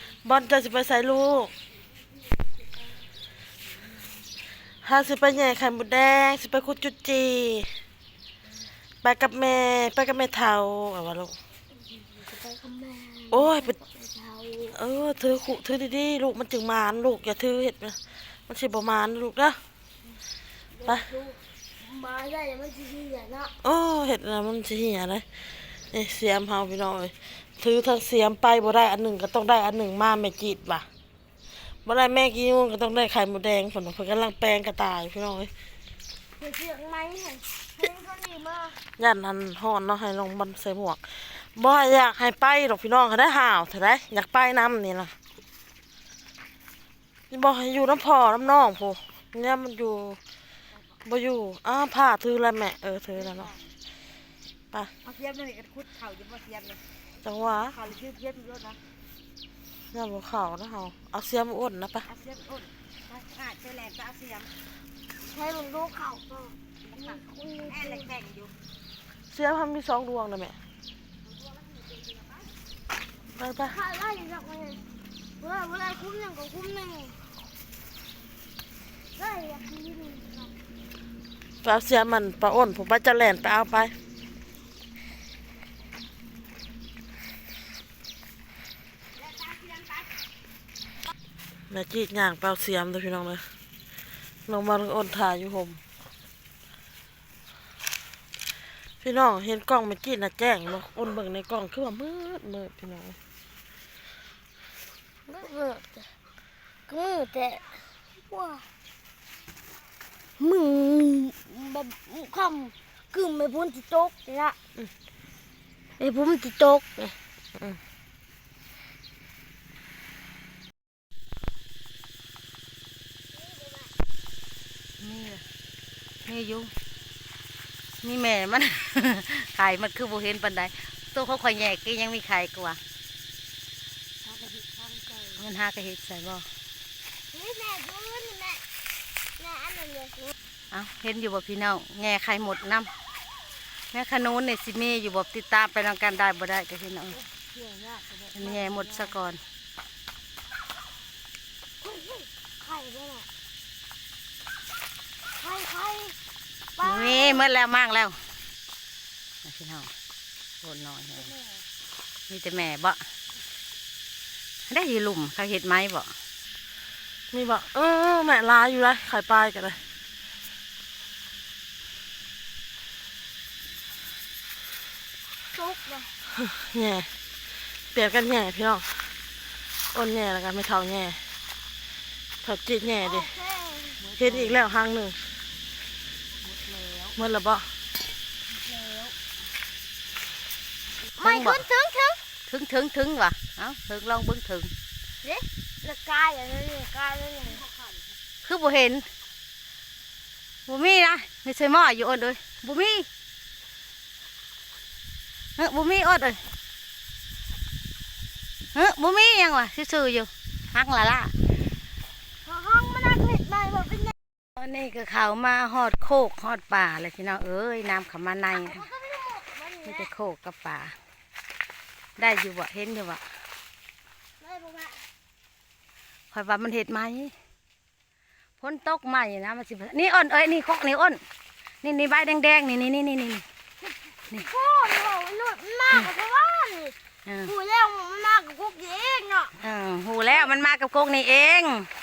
บอลจะสิไปใส่ลูกหาสิไปแหย่ไข่มดแดง สิไปคุดจุดจี ไปกับแม่ ไปกับแม่เทาเอาวะลูกไปกับแม่โอ้ยไปไปเช้าเออถือขุถือดีๆลูกมันจึงมานลูกอย่าถือเห็ดนะมันสิบ่มานลูกนะไปลูกมาได้ยังไม่ชี้ใหญ่นะโอ้เห็ดนะมันสิเหี่ยเลยนี่ เสียมเฮาพี่น้องเอ้ยถือทั้งเสียมไปบ่ได้อันหนึ่งก็ต้องได้อันหนึ่งมาแม่จีดว่ะบ่ได้แม่กี้มูนก็ต้องได้ไข่มดแดงฝนเพิ่นกำลังแปลงกระต่ายพี่น้องเอ้ยเดี๋ยวเสียงไม้เห็นเห็นเขาดีมากย่านนั้นฮ้อนเนาะให้ลงบันใส่หมวกบ่อยากให้ไปหรอกพี่น้องเขาได้ห่าวเถอะได้อยากไปน้ำนี่ล่ะนี่บ่ให้อยู่น้ำพ่อน้ำน้องพูเนี่ยมันอยู่บ่อยู่อ้าวผ้าถือแล้วแม่เออถือแล้วเนาะ ไปเอาเสียมเลยกันคุดเข่าจะมาเสียมเลยจังหวะเข่าเลยชื่อเสียมอยู่แล้วนะย่าบ่เข้านะเฮาเอาเสียมอ้วนนะปะเอาเสียมอ้นมาอ่าเจอแหลกจะเอาเสียมให้มันลูกเข่าก็แอนแหลกแต่งอยู่เสียมทำมีสองดวงนะแม่ไปไปข้าไล่จากมันเวลาเวลาคุ้มหนึ่งก็คุ้มหนึ่งได้อยากกินหนึ่งครับไปเอาเสียมมันปลาอ้นผมไปจะแล่นไปเอาไป ม่จีดย่างไปเอาเสียมเลยพี่น้องเลยน้องมาอ้นถ่ายอยู่ห่มพี่น้องเห็นกล้องแม่จีดน่ะแจ้งเนาะอ้นเบิ่งในกล้องคือว่ามืดมืดพี่น้องมือเบิดก็มือแต่ว่ามึงแบบคำกึ่งไม่พ้นจิตตกเลยละไม่พ้นจิตตกเลย นี่เลย นี่อยู่นี่แม่มันไข่มันคือโบเห็นปันใดตัวเขาคอยแยกก็ยังมีไข่กว่าเงินห้ากระเห็ดใส่บ่นี่แม่ดูนี่แม่แม่อันนั้นเลยเอาเห็นอยู่บ่พี่น้องแง่ไข่หมดน้ำแม่ขนุนเนี่ยสิมีอยู่บ่ติดตามไปนำกันได้บ่ได้ก็พี่น้องอันนี้แง่หมดซะก่อน ไข่ด้วยน่ะไข่ไข่ปลา นี่เมื่อแล้วมากแล้วเอาพี่น้องโดนน้อยเลยมีแต่แม่บ่ได้อยู่หลุมเขาเห็ดไหมบ่มีบอกเออแม่ลาอยู่เลยขายปลายกันเลยซุกเลยแง่เปลี่ยนกันแง่พี่น้องอ้นแง่แล้วกันไม่เท่าแง่เท่าจีดแง่ดิโอเคเห็นอีกแล้วหางหนึ่ง เมื่อละบ่ไม่ขึ้นถึงถึงถึงถึงถึงว่ะเอ้าถึงลองเบิ่งถึงละกายอะไรเนี่ยกายอะไรเนี่ยคือบ่เห็นบ่มีนะไม่ใช่หม้ออยู่อดเลยบ่มีเฮ้ยบ่มีอดเลยเฮ้ยบ่มีหยังวะซื่อๆอยู่หักละล่ะ ห้องมันน่าเกลียดเลยแบบเป็นไง ตอนนี้ก็เขามาฮอดโคกฮอดป่าเลยพี่น้องเอ้ยน้ำเขามาในมันก็ไม่ได้หมดมันมีเนี่ยแต่โคกกับป่า ได้อยู่บ่เห็นอยู่บ่ได้ปะแม่คอยว่ามันเห็ดไหมพ้นตกใหม่นะมันสิบ่นี่อ้นเอ้ยนี่โคกนี่อ้นนี่นี่ใบแดงๆนี่นี่นี่นี่นี่โอ้ยโหหนุดมากกว่าชาวบ้านนี่เออหูแล้วมันมากกว่ากุ๊กเองเนาะเออหูแล้วมันมากับโคกนี่เอง